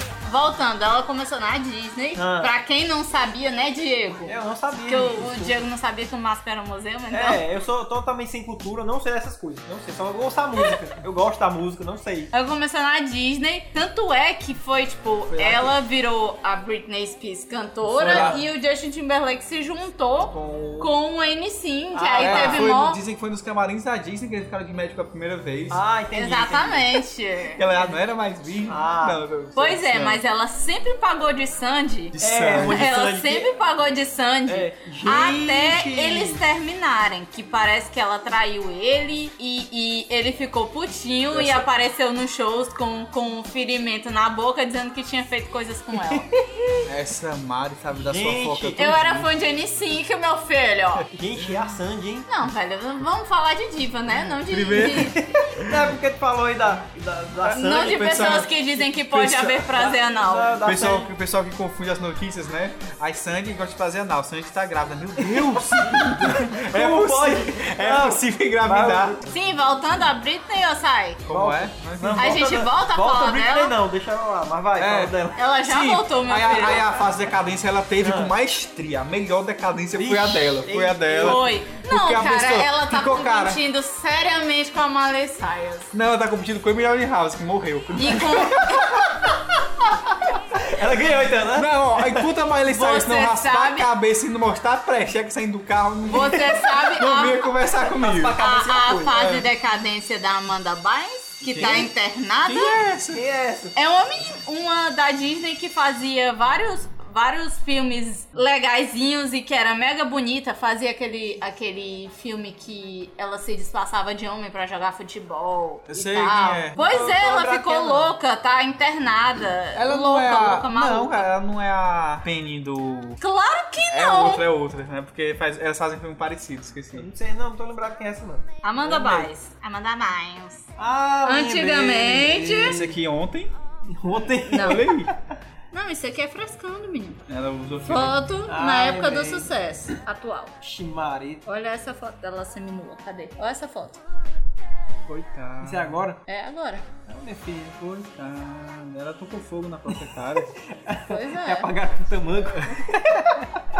Voltando, ela começou na Disney. Ah. Pra quem não sabia, né, Diego? Eu não sabia. Porque o, o Diego não sabia que o Masp era um museu, mas então. É, eu sou totalmente sem cultura, eu não sei dessas coisas. Não sei, só eu gosto da música. Eu gosto da música, não sei. Ela começou na Disney, tanto é que foi tipo, Foi lá ela virou a Britney Spears Foi cantora lá. e o Justin Timberlake se juntou Com- com o N5, Ah, aí é, teve foi, mó... Dizem que foi nos camarins da Disney que eles ficaram de médico a primeira vez. Ah, entendi. Exatamente. Ela não era mais virgem. Ah. Não, não, não, Pois é, não. mas ela sempre pagou de Sandy. De É, sangue. muito Ela sangue. sempre pagou de Sandy. É, Até gente. eles terminarem, que parece que ela traiu ele e, e ele ficou putinho e Essa- apareceu nos shows com, com um ferimento na boca dizendo que tinha feito coisas com ela. Essa Mari sabe da Gente, sua foca Eu era fã de N5, meu filho. Gente, é a Sandy, hein? Não, velho, vamos falar de diva, né? Não de, Primeiro- de- Não é porque tu falou aí da, da, da Sandy. não de pensando- pessoas que dizem que pode pensando- haver prazer anal. Da, O da pessoal, Sandy. o pessoal que confunde as notícias, né? A Sandy gosta de fazer anal. Sandy tá grávida. Meu Deus! é Como possível, é Não. possível engravidar. Sim, voltando a Britney, eu saí. Como é? Mas Não, não. A gente volta a falar o Britney, dela? Não, deixa ela lá, mas vai, É. fala dela. Ela já Sim, voltou, meu aí, a- filho. aí a fase de decadência ela teve Ah. com maestria. A melhor decadência foi Ixi, a dela. Foi a ei, dela. Foi. Não, Porque a cara, pessoa ela tá ficou cara. competindo seriamente com a Miley Cyrus. Não, ela tá competindo com a Emily House, que morreu. E com Ela ganhou então, né? Não, ó, enquanto a Miley Cyrus não Você raspar sabe- a cabeça e não mostrar a precheca saindo do carro, não, você sabe não vinha a, conversar comigo. Pra cabeça a, a coisa. é. fase decadência da Amanda Bynes, que tá internada. Quem é essa? Quem é essa? É uma, meni- uma da Disney que fazia vários vários filmes legaisinhos e que era mega bonita, fazia aquele, aquele filme que ela se disfarçava de homem pra jogar futebol Eu e sei tal. quem é. Pois Eu tô é, ela lembrando ficou quem é, não. louca, tá internada. Ela louca, não é a... louca, maluca. Não, cara, ela não é a Penny do... Claro que É não. outra, é outra, né? Porque faz- elas fazem filme parecido, esqueci. Não sei, não, não tô lembrado quem é essa, não. Amanda Não é. Bynes. Amanda Bynes. Tá Ah, Antigamente- Esse aqui ontem, lembrei. Ontem. Não. olha aí. Não, isso aqui é frescando, menino. Ela usou filme. Foto na Ai, época do bem. sucesso, atual. Ixi, Maria. Olha essa foto dela seminua. Cadê? Olha essa foto. Coitada. Isso é agora? É agora. Não, minha filha. Coitada. Ela tocou fogo na própria cara. Pois É é. apagar com o tamanco.